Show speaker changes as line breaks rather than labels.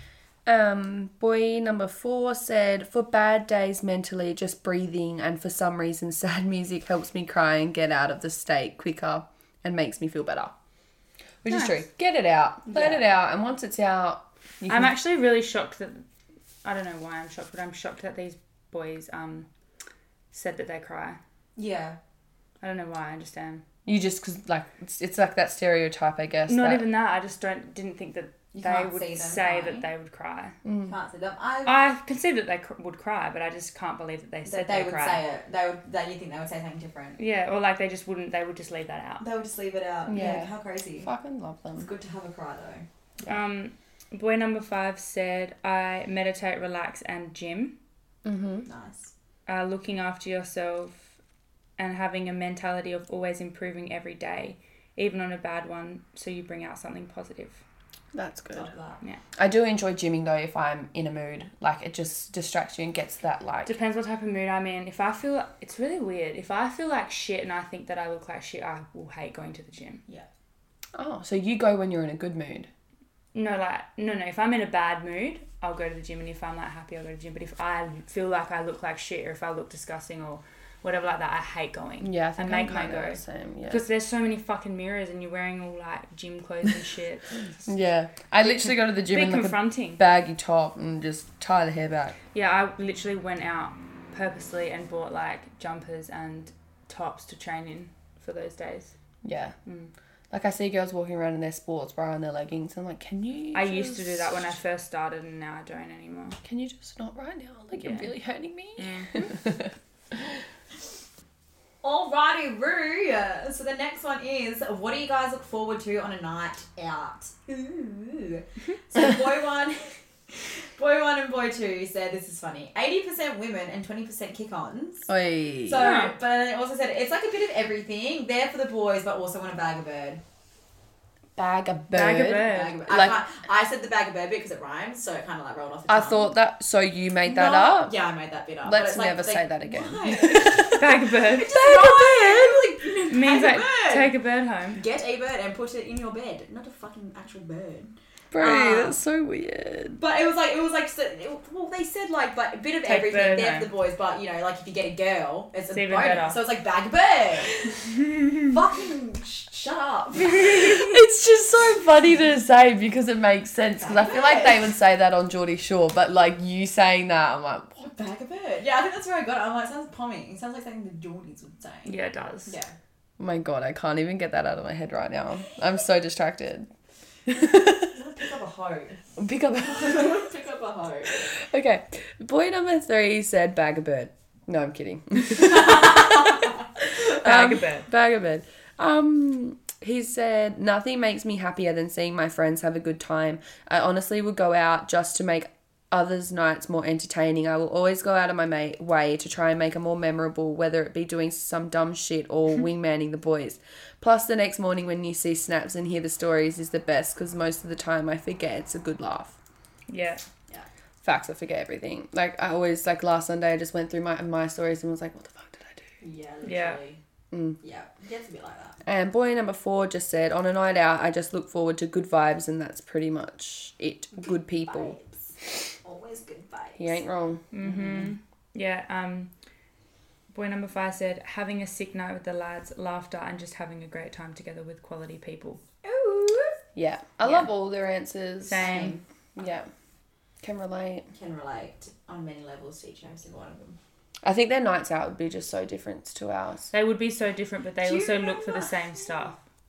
Um, boy number four said, For bad days mentally, just breathing and for some reason, sad music helps me cry and get out of the state quicker and makes me feel better. Which is true. Get it out. Let it out. And once it's out, you
I'm actually really shocked that I don't know why I'm shocked, but I'm shocked that these boys um said that they cry.
Yeah.
I don't know why. I just am.
You just cause like it's, it's like that stereotype, I guess.
Not
that-
even that. I just don't didn't think that
You
they
can't
would
see them
say
crying.
that they would cry.
mm,
Can't say them. I
I conceived that they cr- would cry, but I just can't believe that they
that
said
they
they,
would
cry.
say it. They would that you think they would say something different.
Yeah, or like they just wouldn't. They would just leave that out.
They would just leave it out.
Yeah.
Yeah. how crazy.
Fucking love
It's
them.
good to have a cry though.
Um, boy number five said, "I meditate, relax, and gym. Hmm?
Mm-hmm.
Nice.
Uh, looking after yourself, and having a mentality of always improving every day, even on a bad one, so you bring out something positive."
That's good.
Love that.
I do enjoy gymming though if I'm in a mood. Like it just distracts you and gets that like
Depends what type of mood I'm in. If I feel it's really weird. If I feel like shit and I think that I look like shit, I will hate going to the gym.
Oh, so you go when you're in a good mood.
No, like no, no. If I'm in a bad mood, I'll go to the gym, and if I'm like happy, I'll go to the gym. But if I feel like I look like shit, or if I look disgusting, or whatever like that, I hate going.
Yeah, I think
And make
I'm
my
kinda
go.
the same. Yeah.
Because there's so many fucking mirrors, and you're wearing all like gym clothes and shit. It's
Yeah. I literally go to the
a
gym
bit
in like a
confronting.
baggy top and just tie the hair back.
Yeah, I literally went out purposely and bought like jumpers and tops to train in for those days. Mm.
Yeah. Like I see girls walking around in their sports bra and their leggings. I'm like, can you?
I used to do that when I
just-
first started, and now I don't anymore.
Can you just not right now? Like you're
Yeah.
really hurting me.
Alrighty, Roo. So the next one is what do you guys look forward to on a night out? Ooh. So boy one Boy one and boy two said this is funny. Eighty percent women and twenty percent kick ons.
Oi.
So,
Yeah.
but I also said it's like a bit of everything. There for the boys, but also want a bag of bird.
bag a bird.
Bag of
Bag
bird.
of bird. I
Like-
can't- I, said the bag of bird because it rhymes, so it kind of like rolled off. The
I
tongue.
thought that. So you made that
No,
up.
Yeah, I made that bit up. but
Let's
it's like-
never
like,
say that again.
why? It
Bag of bird.
just rhymes, like,
means
bag
like
of bird.
take a bird home.
Get a bird and put it in your bed, not a fucking actual bird.
Bro,
Ah.
that's so weird.
But it was like it was like so, it, well they said like but a bit of
Take
everything
bird
there
home.
for the boys but you know like if you get a girl it's,
It's
a
even
bonus
better.
so it's like bag of bird. Fucking sh- shut up.
It's just so funny to say because it makes sense. Because I feel like they would say that on Geordie Shore, but like you saying that, I'm like, what?
Bag of bird. Yeah, I think that's where I got it. I'm like, it sounds pommy. It sounds like something the Geordies would say.
Yeah, it does.
Yeah.
Oh my god, I can't even get that out of my head right now. I'm so distracted.
Pick up a hoe.
Pick up.
Pick up a hoe.
Okay, boy number three said bag of bird. No, I'm kidding. Um,
Bag of bird.
Bag of bird. Um, he said nothing makes me happier than seeing my friends have a good time. I honestly would go out just to make others' nights more entertaining. I will always go out of my ma- way to try and make them more memorable, whether it be doing some dumb shit or wingmanning the boys. Plus, the next morning when you see snaps and hear the stories is the best because most of the time I forget it's a good laugh.
Yeah.
Facts, I forget everything. Like, I always, like last Sunday, I just went through my, my stories and was like, what the fuck did I do?
Yeah,
Yeah.
literally.
Mm.
Yeah, it gets a bit like that.
And boy number four just said, on a night out, I just look forward to good vibes, and that's pretty much it. Good people.
Vibes. Always good vibes.
He ain't wrong.
Mm-hmm. Yeah. Um, boy number five said, having a sick night with the lads, laughter, and just having a great time together with quality people.
Yeah. I
Yeah.
love all their answers.
Same.
Yeah. Can relate.
Can relate on many levels to each and every single one of them.
I think their nights out would be just so different to ours.
They would be so different, but they
Do you
also look for the
remember-
same stuff